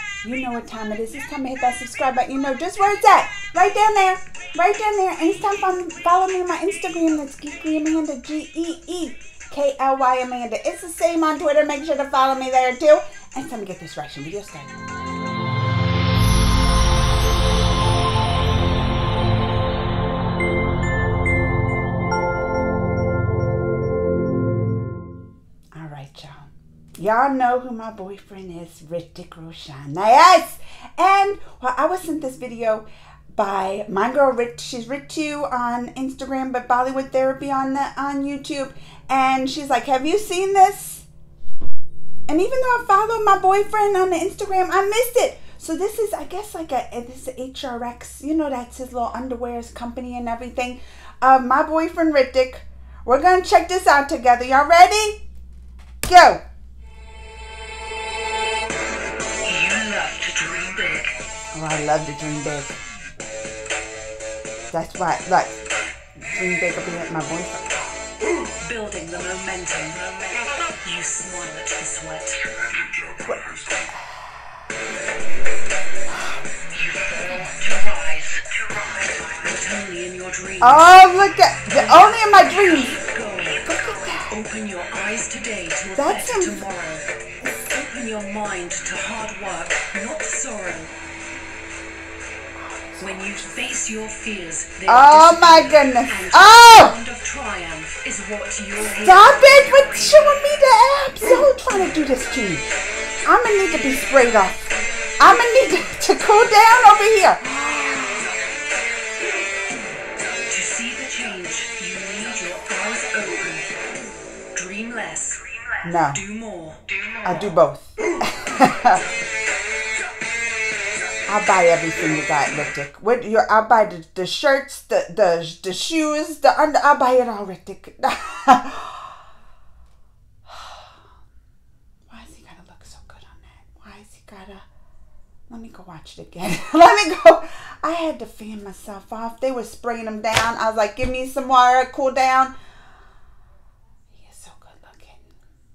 You know what time it is. It's time to hit that subscribe button. You know just where it's at. Right down there. Right down there. And it's time to follow me on my Instagram. That's Geekly Amanda. G E E K L Y Amanda. It's the same on Twitter. Make sure to follow me there too. And it's time to get this reaction video started. Y'all know who my boyfriend is, Hrithik Roshan. Yes! And well, I was sent this video by my girl Rich. She's Ritu on Instagram, but Bollywood Therapy on the on YouTube. And she's like, "Have you seen this?" And even though I follow my boyfriend on the Instagram, I missed it. So this is, I guess, like a this is HRX. You know, that's his little underwear's company and everything. Uh, my boyfriend Hrithik. We're gonna check this out together. Y'all ready? Go. Oh, I love to dream big. That's right. Look, dream big will be at my boyfriend. Building the momentum. You smile at the sweat. You fall to rise. But only in your dreams. Oh, look at the, only in my dreams. Open your eyes today to a That's better tomorrow. Open your mind to hard work, not sorrow. When you face your fears, Oh my goodness. Oh! the sound of triumph is what you'll. Stop it with showing me the abs. Don't try to do this to me. I'm gonna need to be sprayed off. I'm gonna need to, to cool down over here. To see the change, you need your eyes open. Dream less. No, Do more. I do both. I'll buy everything you got, Hrithik. What your? I'll buy the, the shirts, the the the shoes, the under. I'll buy it all, Hrithik. Why is he gotta look so good on that? Why is he gotta? Let me go watch it again. Let me go. I had to fan myself off. They were spraying them down. I was like, give me some water, cool down. He is so good looking.